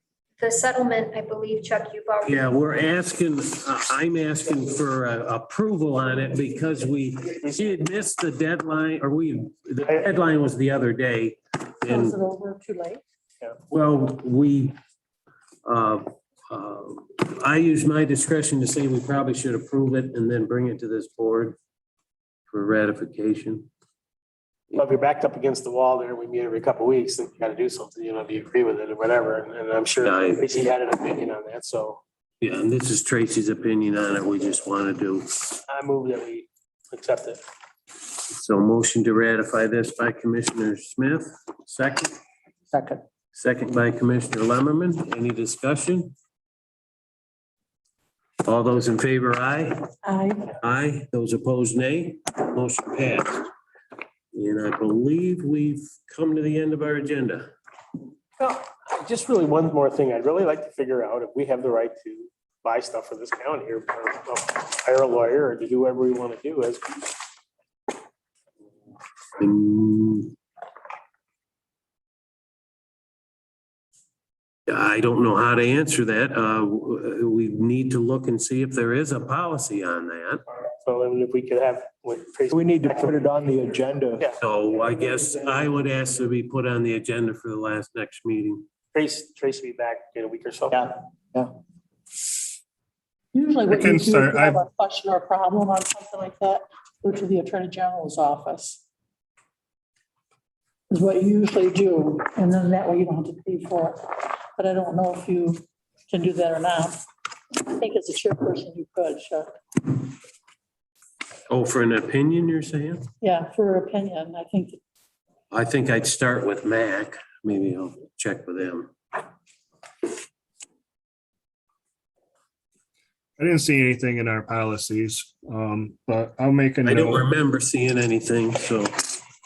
the settlement, I believe, Chuck, you've already. Yeah, we're asking, uh, I'm asking for uh, approval on it because we, she had missed the deadline, or we, the deadline was the other day. And Was it over too late? Well, we, uh, uh, I use my discretion to say we probably should approve it and then bring it to this board for ratification. Well, If you're backed up against the wall there, we meet every couple of weeks, then you gotta do something, you know, do you agree with it or whatever, and- and I'm sure Aye. Tracy had an opinion on that, so Yeah, and this is Tracy's opinion on it. We just want to do. I move that we accept it. So motion to ratify this by Commissioner Smith, second, Second. second by Commissioner Lumberman. Any discussion? All those in favor, aye? Aye. Aye. Those opposed, nay. Motion passed. And I believe we've come to the end of our agenda. Well, just really one more thing. I'd really like to figure out if we have the right to buy stuff for this county or or, well, hire a lawyer or to do whatever we want to do as. Mm. I don't know how to answer that. Uh, w- We need to look and see if there is a policy on that. So I mean, if we could have with Tracy. We need to put it on the agenda. So I guess I would ask to be put on the agenda for the last next meeting. Trace, Trace be back in a week or so. Yeah. Usually I what can you do, if you start. have a question or a problem on something like that, go to the Attorney General's office. Is what you usually do, and then that way you don't have to pay for it. But I don't know if you can do that or not. I think as a chairperson, you could, sure. Oh, for an opinion, you're saying? Yeah, for your opinion, I think I think I'd start with Mac. Maybe I'll check with him. I didn't see anything in our policies, um, but I'll make a I don't note. remember seeing anything, so.